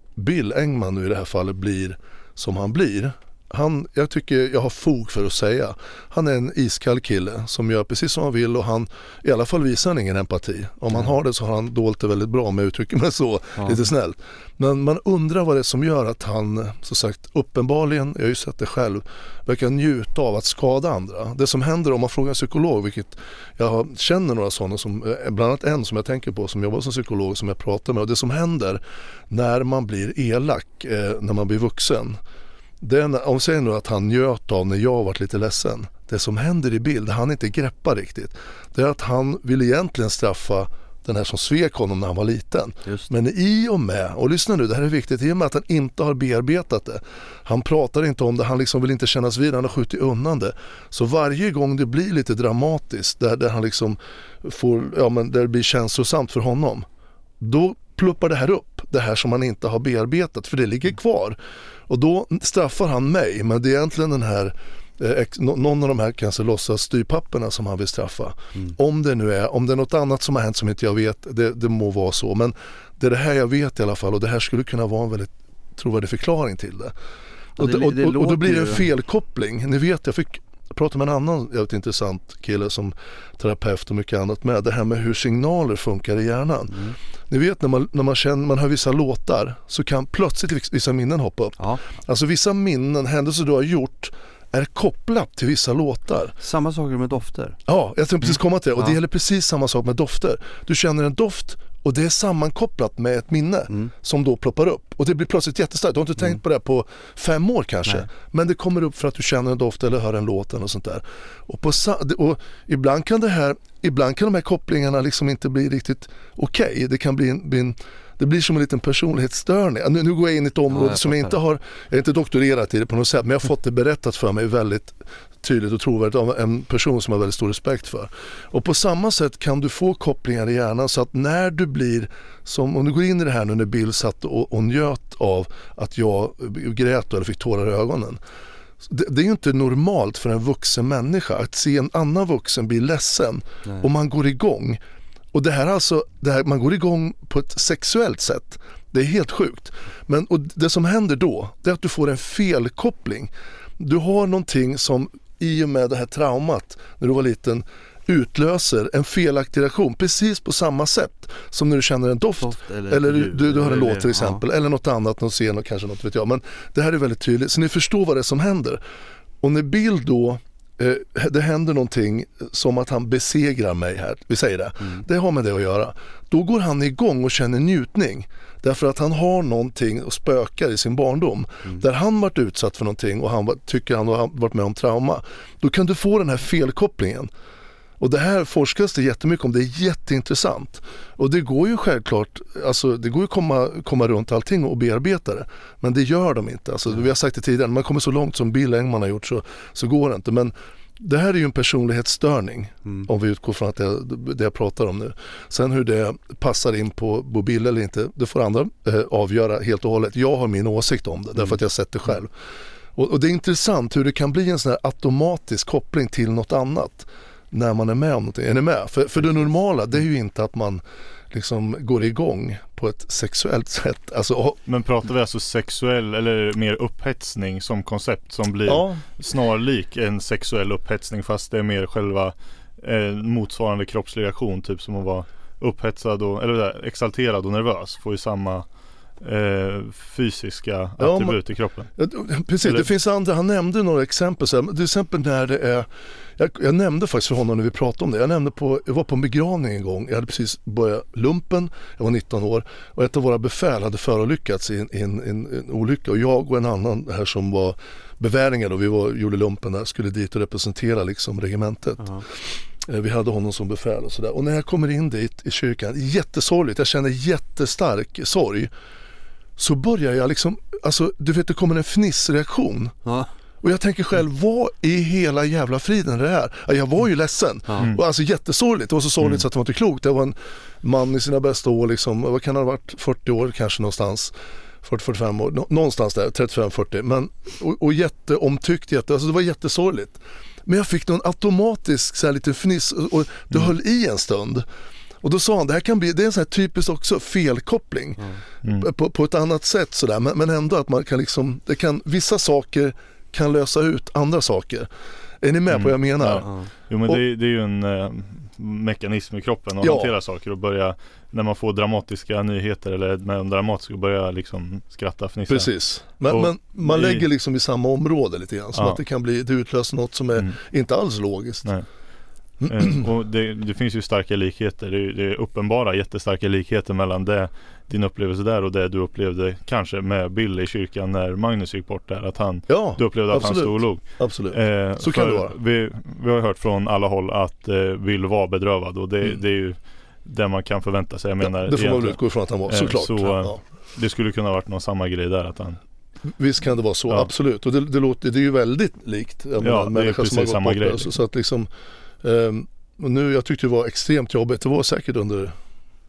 Bill Engman nu i det här fallet blir som han blir? Han, jag tycker jag har fog för att säga, han är en iskall kille som gör precis som han vill och han, i alla fall visar han ingen empati. Om han har det så har han dolt det väldigt bra om jag uttrycker mig så, Ja. lite snällt. Men man undrar vad det är som gör att han, så sagt, uppenbarligen, jag har ju sett det själv, verkar njuta av att skada andra. Det som händer om man frågar en psykolog, vilket jag känner några sådana, som, eh, bland annat en som jag tänker på som jobbar som psykolog som jag pratar med och det som händer när man blir elak, eh, när man blir vuxen. Det när- om säger nu att han njöt av när jag varit lite ledsen. Det som händer i bild, det han inte greppar riktigt, det är att han vill egentligen straffa den här som svek honom när han var liten. Just Men i och med, och lyssna nu det här är viktigt, i och med att han inte har bearbetat det. Han pratar inte om det, han liksom vill inte kännas vid, han har skjutit undan det. Så varje gång det blir lite dramatiskt, där, där han liksom får, ja men där det blir känslosamt för honom. Då pluppar det här upp, det här som han inte har bearbetat, för det ligger kvar. Och då straffar han mig, men det är egentligen den här eh, någon av de här kanske låtsas styrpapperna som han vill straffa. Om det nu är, om det är något annat som har hänt som inte jag vet, det, det må vara så. Men det är det här jag vet i alla fall och det här skulle kunna vara en väldigt trovärdig förklaring till det. Och, det- det, och, det och, och då blir det en felkoppling. Ni vet, jag fick prata med en annan jävligt intressant kille som terapeut och mycket annat med. Det här med hur signaler funkar i hjärnan. Mm. Ni vet när man, när man känner, man hör vissa låtar så kan plötsligt vissa minnen hoppa upp. Ja, Alltså vissa minnen, händelser du har gjort är kopplat till vissa låtar. samma saker med dofter. Ja, jag tänkte precis komma till det. Och det Ja. gäller precis samma sak med dofter. Du känner en doft och det är sammankopplat med ett minne Mm. som då ploppar upp. Och det blir plötsligt jättestarkt. Du har inte tänkt på det på fem år kanske. Nej. Men det kommer upp för att du känner en doft eller hör en låt eller sånt där. Och, på, och ibland kan det här, ibland kan de här kopplingarna liksom inte bli riktigt okej. Det kan bli en, bli en det blir som en liten personlighetsstörning. Nu, nu går jag in i ett område jag som jag inte har, jag är inte doktorerat i det på något sätt, men jag har fått det berättat för mig väldigt tydligt och trovärdigt av en person som jag har väldigt stor respekt för. Och på samma sätt kan du få kopplingar i hjärnan så att när du blir, som om du går in i det här nu när Bill satt och, och njöt av att jag grät eller fick tårar i ögonen. Det, det är ju inte normalt för en vuxen människa att se en annan vuxen bli ledsen Nej. och man går igång. Och det här alltså, det här, man går igång på ett sexuellt sätt. Det är helt sjukt. Men och det som händer då, det är att du får en felkoppling. Du har någonting som i och med det här traumat när du var liten utlöser en felaktig reaktion precis på samma sätt som när du känner en doft Doft eller, eller du, du, du hör en låt till exempel, eller något annat, någon scen och kanske något vet jag. Men det här är väldigt tydligt, så ni förstår vad det är som händer. Och när Bill då eh, det händer någonting som att han besegrar mig här, vi säger det. Mm. Det har med det att göra. Då går han igång och känner njutning. Därför att han har någonting och spökar i sin barndom. Mm. Där han varit utsatt för någonting och han var- tycker han har varit med om trauma. Då kan du få den här felkopplingen. Och det här forskas det jättemycket om, det är jätteintressant. Och det går ju självklart, alltså det går ju komma, komma runt allting och bearbeta det. Men det gör de inte. Alltså, vi har sagt det tidigare, när man kommer så långt som Bill Engman har gjort så, så går det inte. Men det här är ju en personlighetsstörning Mm. om vi utgår från att det, det jag pratar om nu. Sen hur det passar in på, Bill eller inte, det får andra eh, avgöra helt och hållet. Jag har min åsikt om det därför att jag har sett det själv. Och, och det är intressant hur det kan bli en sån här automatisk koppling till något annat när man är med om någonting. Är ni med? För, för det normala det är ju inte att man liksom går igång på ett sexuellt sätt. Alltså, Men pratar vi alltså sexuell eller mer upphetsning som koncept som blir ja, snarlik en sexuell upphetsning fast det är mer själva eh, motsvarande kroppslig reaktion typ som att vara upphetsad och, eller där, exalterad och nervös får ju samma eh, fysiska Ja, attribut i kroppen. Ja, Precis, Eller- det finns andra, han nämnde några exempel. Så här, till exempel när det är, jag, jag nämnde faktiskt för honom när vi pratade om det, jag nämnde på, jag var på en begravning en gång, jag hade precis börjat lumpen, jag var 19 år och ett av våra befäl hade förolyckats i en, en, en, en olycka och jag och en annan här som var beväringar då, vi var, gjorde lumpen där, skulle dit och representera liksom regementet. Ja. Eh, Vi hade honom som befäl och sådär. Och när jag kommer in dit i kyrkan, jättesorgligt, jag känner jättestark sorg. Så börjar jag liksom, alltså du vet det kommer en fnissreaktion. Ja. Och jag tänker själv, vad i hela jävla friden är det här? Ja, Jag var ju ledsen. Ja. Och alltså jättesorgligt, det var så sorgligt Mm. så att det var inte klokt. Det var en man i sina bästa år, liksom, vad kan han ha varit, 40 år kanske någonstans. 40-45 år, Nå- någonstans där, 35-40. Men, och, och jätteomtyckt, jätte, alltså det var jättesorgligt. Men jag fick någon automatisk så här, liten fniss och, och det Mm. höll i en stund. Och då sa han, det här kan bli, det är en sån här typiskt också felkoppling Mm. på, på ett annat sätt sådär. Men, men ändå att man kan liksom, det kan, vissa saker kan lösa ut andra saker. Är ni med på vad jag menar? Ja. Jo men Och- det, är- det är ju en eh, mekanism i kroppen att Ja. hantera saker och börja när man får dramatiska nyheter eller med de dramatiska börja liksom skratta, fnissa. Precis. Men, Och men man i- lägger liksom i samma område lite grann. Som Ja. att det kan bli, det utlöser något som är Mm. inte alls logiskt. Nej. Eh, och det, det finns ju starka likheter. Det är, det är uppenbara jättestarka likheter mellan det, din upplevelse där och det du upplevde kanske med Bill i kyrkan när Magnus gick bort där. Att han, Ja, du upplevde att han absolut. stod och log. absolut. Eh, Så kan det vara. Vi, vi har hört från alla håll att eh, Bill var bedrövad och det, Mm. det är ju det man kan förvänta sig. Jag menar, det får man väl utgå ifrån att han var, Eh, såklart. så, ja. det skulle kunna varit någon samma grej där att han Visst kan det vara så, Ja. absolut. Och det, det, låter, det är ju väldigt likt. Jag menar, det är som precis gått samma grej. Så, så att liksom, ehm, och nu, jag tyckte det var extremt jobbigt. Det var säkert under